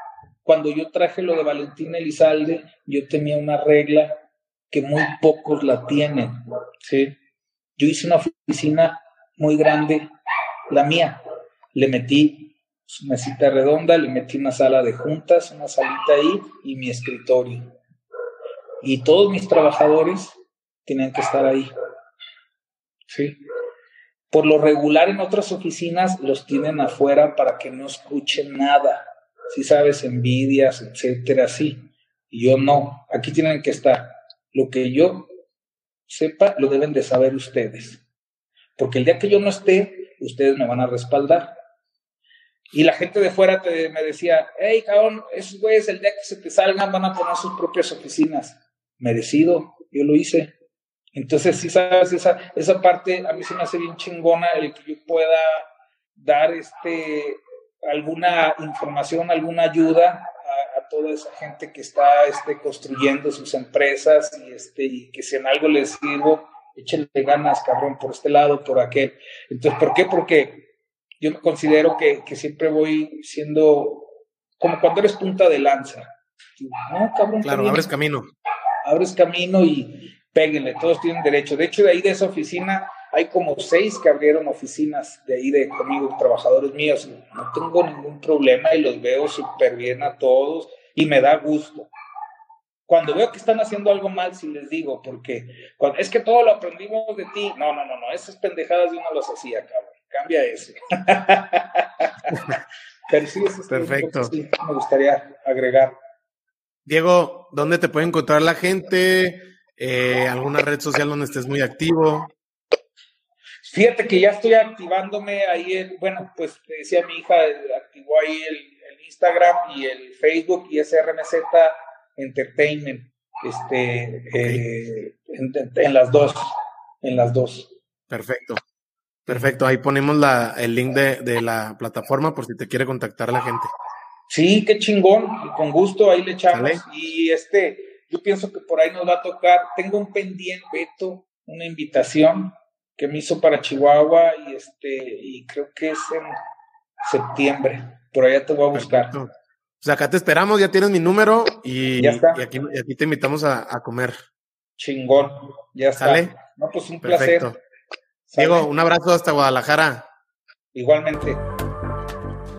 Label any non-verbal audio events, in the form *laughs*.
cuando yo traje lo de Valentín Elizalde, yo tenía una regla que muy pocos la tienen, ¿sí? Yo hice una oficina muy grande, la mía, le metí su mesita redonda, le metí una sala de juntas, una salita ahí y mi escritorio. Y todos mis trabajadores tienen que estar ahí. ¿Sí? Por lo regular en otras oficinas los tienen afuera para que no escuchen nada. Si sabes, envidias, etcétera, sí. Y yo no. Aquí tienen que estar. Lo que yo sepa, lo deben de saber ustedes. Porque el día que yo no esté, ustedes me van a respaldar. Y la gente de fuera te, me decía, hey, cabrón, esos güeyes el día que se te salgan van a poner sus propias oficinas. Merecido, yo lo hice. Entonces, sí sabes, esa, esa parte a mí se me hace bien chingona el que yo pueda dar este, alguna información, alguna ayuda a, a, toda esa gente que está este, construyendo sus empresas y, este, y que si en algo les sirvo, échenle ganas, cabrón, por este lado, por aquel. Entonces, ¿por qué? Porque yo me considero que, que, siempre voy siendo como cuando eres punta de lanza. No, cabrón. Claro, abres camino. Abres camino y péguenle, todos tienen derecho. De hecho, de ahí de esa oficina hay como seis que abrieron oficinas de ahí de conmigo, trabajadores míos. No tengo ningún problema y los veo súper bien a todos y me da gusto. Cuando veo que están haciendo algo mal, sí les digo, porque cuando, es que todo lo aprendimos de ti. No, no, no, no, esas pendejadas yo no las hacía, cabrón cambia ese. *laughs* Pero sí, eso es Perfecto. Sí, me gustaría agregar. Diego, ¿dónde te puede encontrar la gente? Eh, ¿Alguna red social donde estés muy activo? Fíjate que ya estoy activándome ahí, bueno, pues te decía mi hija, activó ahí el, Instagram y el Facebook y es RMZ Entertainment, este, eh, en, las dos, en las dos. Perfecto. Perfecto, ahí ponemos la, el link de, la plataforma por si te quiere contactar la gente. Sí, qué chingón, con gusto ahí le echamos. Y este, yo pienso que por ahí nos va a tocar. Tengo un pendiente, Beto, una invitación que me hizo para Chihuahua y este, y creo que es en septiembre. Por allá te voy a buscar. Pues acá te esperamos, ya tienes mi número y, aquí, te invitamos a, comer. Chingón, ya está. No, pues un placer. Diego, un abrazo hasta Guadalajara. Igualmente.